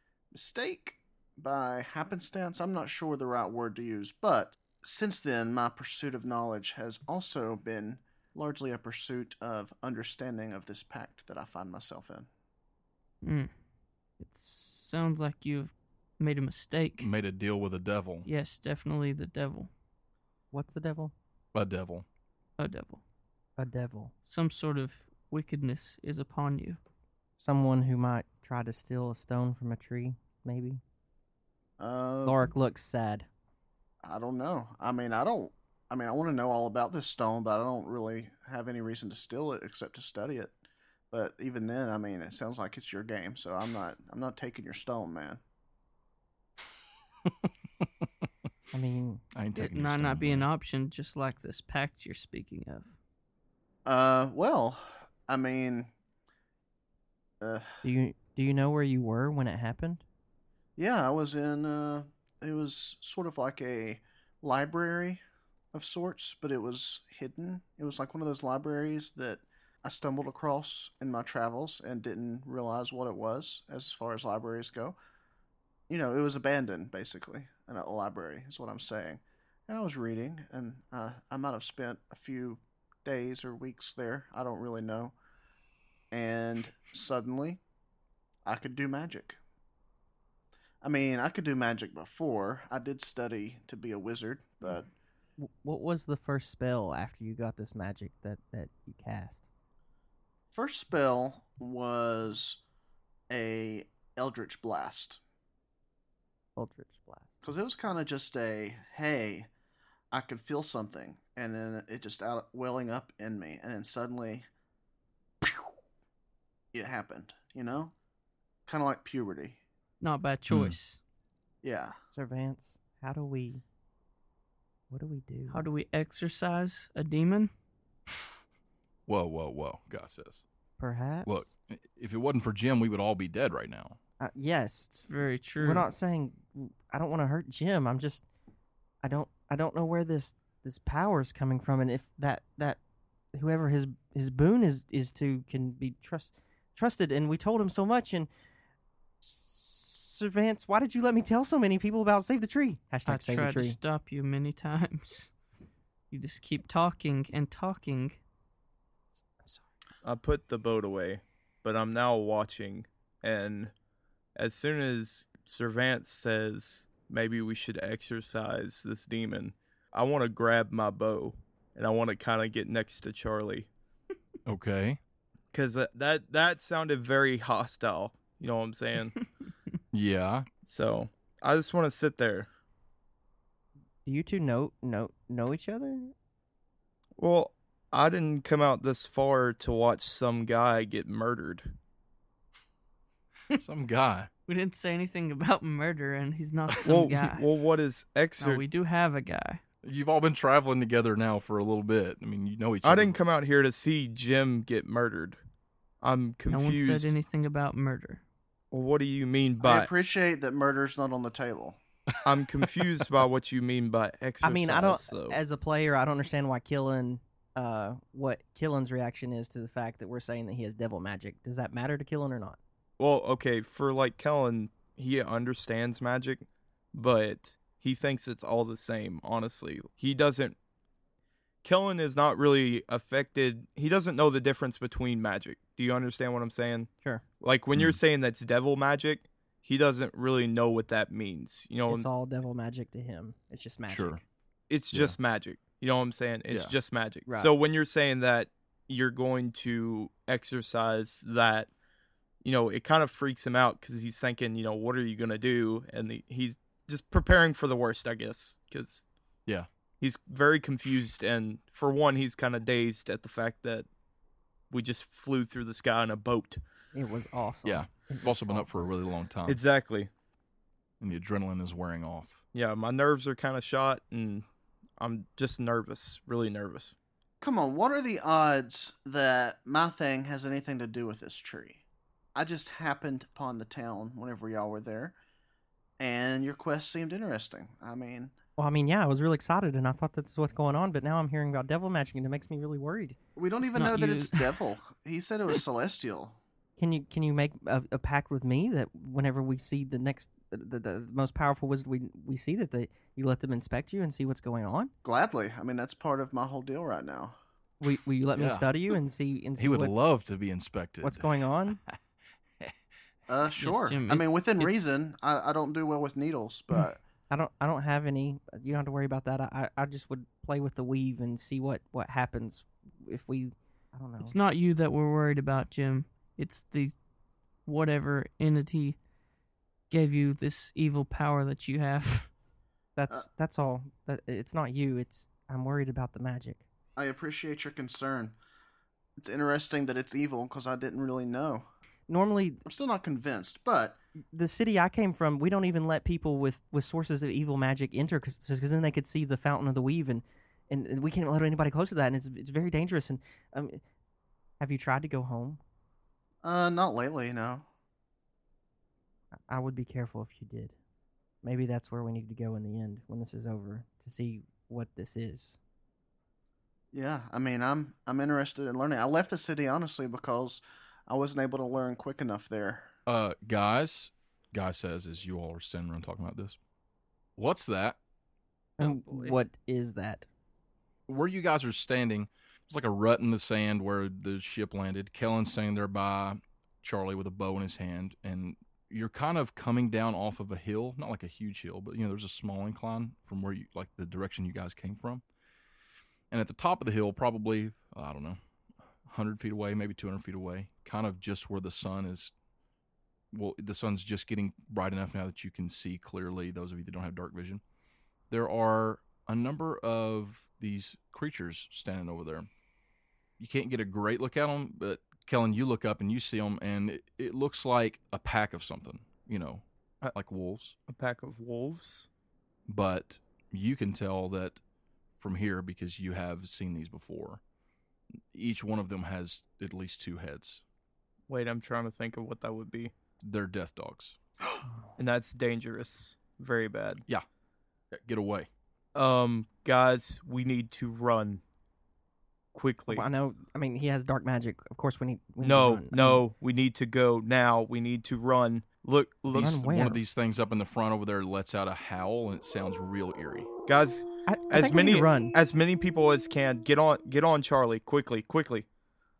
mistake, by happenstance. I'm not sure the right word to use, but since then, my pursuit of knowledge has also been largely a pursuit of understanding of this pact that I find myself in. Hmm. It sounds like you've made a mistake. Made a deal with a devil. Yes, definitely the devil. What's the devil? A devil. A devil. A devil. Some sort of wickedness is upon you. Someone who might try to steal a stone from a tree, maybe. Uh, Lorik looks sad. I don't know. I mean, I don't. I mean, I want to know all about this stone, but I don't really have any reason to steal it except to study it. But even then, I mean, it sounds like it's your game, so I'm not. I'm not taking your stone, man. I mean, I ain't It taking your might not stone, be an man. option, just like this pact you're speaking of. Uh, well, I mean, uh, do you do you know where you were when it happened? yeah, I was in. Uh, it was sort of like a library of sorts, but it was hidden. It was like one of those libraries that I stumbled across in my travels and didn't realize what it was as far as libraries go. You know, it was abandoned basically, and a library is what I'm saying. And I was reading, and uh, I might have spent a few days or weeks there. I don't really know. And suddenly, I could do magic. I mean, I could do magic before. I did study to be a wizard, but Wh- What was the first spell after you got this magic that that you cast? First spell was a Eldritch Blast. Eldritch blast. because it was kind of just a hey i could feel something and then it just out welling up in me and then suddenly pew, it happened you know kind of like puberty Not by choice. yeah Sir Vance, how do we? What do we do? How do we exorcise a demon? Whoa, whoa, whoa, God says. perhaps? Look, if it wasn't for Jim, we would all be dead right now. Uh, yes, It's very true. We're not saying I don't want to hurt Jim. I'm just I don't I don't know where this this power is coming from, and if that that whoever his his boon is is to can be trust trusted. And we told him so much. And Sir Vance, why did you let me tell so many people about Save the Tree? Hashtag I Save the tried to Tree. stop you many times. You just keep talking and talking. I put the boat away, but I'm now watching. And as soon as Servant says maybe we should exorcise this demon, I want to grab my bow and I want to kind of get next to Charlie Okay. because that, that that sounded very hostile. You know what I'm saying? Yeah. so I just want to sit there. Do you two know know know each other? Well, I didn't come out this far to watch some guy get murdered. Some guy. We didn't say anything about murder, and he's not some Well, guy. well, what is no, exor? we do have a guy. You've all been traveling together now for a little bit. I mean, you know each I other. didn't come out here to see Jim get murdered. I'm confused. No one said anything about murder. Well, what do you mean i by? appreciate that murder's not on the table I'm confused by what you mean by exercise. I mean, I don't. though. As a player, I don't understand why Killen, uh, what Killen's reaction is to the fact that we're saying that he has devil magic. Does that matter to Killen or not? well, okay, for like Kellen, he understands magic, but he thinks it's all the same. Honestly, he doesn't. Kellen is not really affected. He doesn't know the difference between magic. Do you understand what I'm saying? Sure. Like when you're Mm. saying that's devil magic, he doesn't really know what that means. You know, what it's I'm all devil magic to him. It's just magic. Sure. it's Yeah. just magic. You know what I'm saying? It's Yeah. just magic. Right. So when you're saying that you're going to exercise that, you know, it kind of freaks him out because he's thinking, you know, what are you gonna do? And the, he's just preparing for the worst, I guess, because Yeah. he's very confused. And for one, he's kind of dazed at the fact that we just flew through the sky on a boat. It was awesome. Yeah. You've also been up for a really long time, Exactly. and the adrenaline is wearing off. Yeah, my nerves are kind of shot, and I'm just nervous, really nervous. come on what are the odds that my thing has anything to do with this tree i just happened upon the town whenever y'all were there and your quest seemed interesting i mean Well, I mean, yeah, I was really excited and I thought that's what's going on, but now I'm hearing about devil magic and it makes me really worried. We don't It's even know not that you. it's devil. He said it was celestial. Can you can you make a, a pact with me that whenever we see the next the, the, the most powerful wizard we we see that they, you let them inspect you and see what's going on? Gladly. I mean, that's part of my whole deal right now. Will, will you let me Yeah. study you and see and see He would what- love to be inspected. what's going on? Uh, sure. Jim, I it- mean, within it's- Hmm. reason. I, I don't do well with needles, but I don't. I don't have any. uh, You don't have to worry about that. I. I I just would play with the weave and see what what happens if we. I don't know. It's not you that we're worried about, Jim. It's the whatever entity gave you this evil power that you have. that's uh, that's all. That, it's not you. It's. I'm worried about the magic. I appreciate your concern. It's interesting that it's evil because I didn't really know. Normally, I'm still not convinced, but the city I came from, we don't even let people with with sources of evil magic enter because then they could see the fountain of the weave and and, and we can't let anybody close to that and it's it's very dangerous and um. Have you tried to go home? uh, not lately, no. I would be careful if you did. Maybe that's where we need to go in the end when this is over to see what this is. Yeah, I mean, I'm I'm interested in learning. I left the city honestly because I wasn't able to learn quick enough there. Uh, guys, guy says as you all are standing around talking about this. What's that? Oh, Um, boy. what is that? Where you guys are standing, there's like a rut in the sand where the ship landed. Kellen's standing there by Charlie with a bow in his hand, and you're kind of coming down off of a hill, not like a huge hill, but you know, there's a small incline from where you like the direction you guys came from. And at the top of the hill, probably, I don't know, 100 feet away, maybe 200 feet away, kind of just where the sun is. Well, the sun's just getting bright enough now that you can see clearly, those of you that don't have dark vision. There are a number of these creatures standing over there. You can't get a great look at them, but Kellen, you look up and you see them, and it, it looks like a pack of something, you know, Uh, like wolves. A pack of wolves. But you can tell that from here because you have seen these before. Each one of them has at least two heads. Wait, I'm trying to think of what that would be. They're death dogs. And that's dangerous. Very bad. Get away. Um, guys, we need to run quickly. Well, I know. I mean, he has dark magic. Of course, we need. We need to No, run. no, we need to go now. We need to run. Look, look, These, Run one where? of these things up in the front over there lets out a howl, and it sounds real eerie. guys. I, I As think we need many to run. as many people as can get on, get on Charlie quickly, quickly.